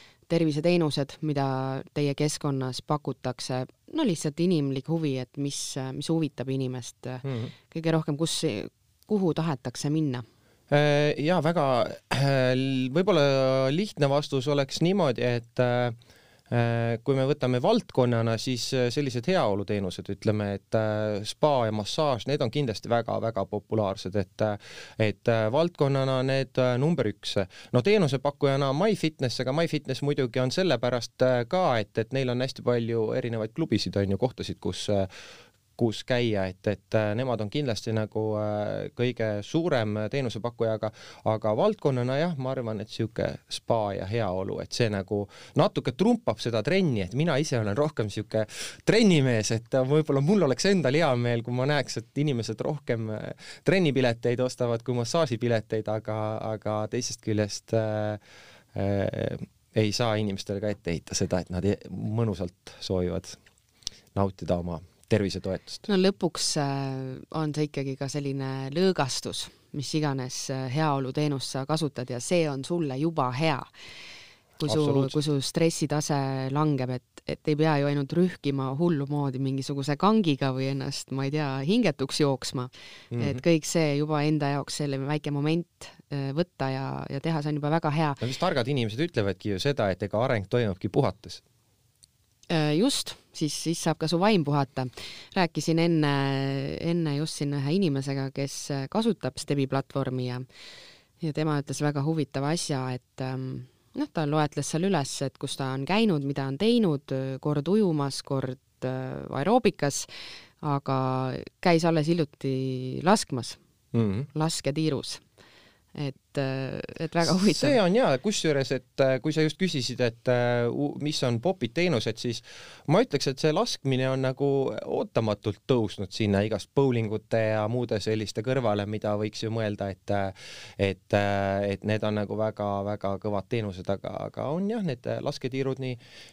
terviseteenused, mida teie keskkonnas pakutakse, no lihtsalt inimlik huvi, et mis, äh, mis huvitab inimest mm -hmm. kõige rohkem, kus, kuhu tahetakse minna? ja väga, võib-olla lihtne vastus oleks niimoodi, et kui me võtame valdkonnana, siis äh, sellised heaoluteenused, ütleme, et äh, spa ja massaaž, need on kindlasti väga-väga populaarsed, et et valdkonnana need number üks. no teenusepakkujana MyFitness, aga MyFitness muidugi on sellepärast ka, et, et neil on hästi palju erinevaid klubisid, on ju, kohtasid, kus kus käia, et, et nemad on kindlasti nagu kõige suurem teenusepakkuja, aga, aga valdkonnana jah, ma arvan, et sihuke spa ja heaolu, et see nagu natuke trumpab seda trenni, et mina ise olen rohkem sihuke trennimees, et võib-olla mul oleks endal hea meel, kui ma näeks, et inimesed rohkem trennipileteid ostavad kui massaažipileteid, aga, aga teisest küljest äh, äh, ei saa inimestele ka ette heita seda, et nad e-, mõnusalt soovivad nautida oma tervisetoetust. no lõpuks äh, on see ikkagi ka selline lõõgastus, mis iganes äh, heaoluteenust sa kasutad ja see on sulle juba hea. kui su, kui su stressitase langeb, et, et ei pea ju ainult rühkima hullumoodi mingisuguse kangiga või ennast, ma ei tea, hingetuks jooksma mm. -hmm. et kõik see juba enda jaoks selline väike moment äh, võtta ja, ja teha, see on juba väga hea. no vist targad inimesed ütlevadki ju seda, et ega areng toimubki puhates just, siis, siis saab ka su vaim puhata. rääkisin enne, enne just siin ühe inimesega, kes kasutab Stebi platvormi ja ja tema ütles väga huvitava asja, et ähm, noh, ta loetles seal üles, et kus ta on käinud, mida on teinud, kord ujumas, kord äh, aeroobikas, aga käis alles hiljuti laskmas mm -hmm. lasketiirus et, et väga huvitav. see on jaa, kusjuures, et äh, kui sa just küsisid, et äh, mis on popid teenused, siis ma ütleks, et see laskmine on nagu ootamatult tõusnud sinna igast bowlingute ja muude selliste kõrvale, mida võiks ju mõelda, et et, et need on nagu väga-väga kõvad teenused, aga, aga on jah, need lasketiirud nii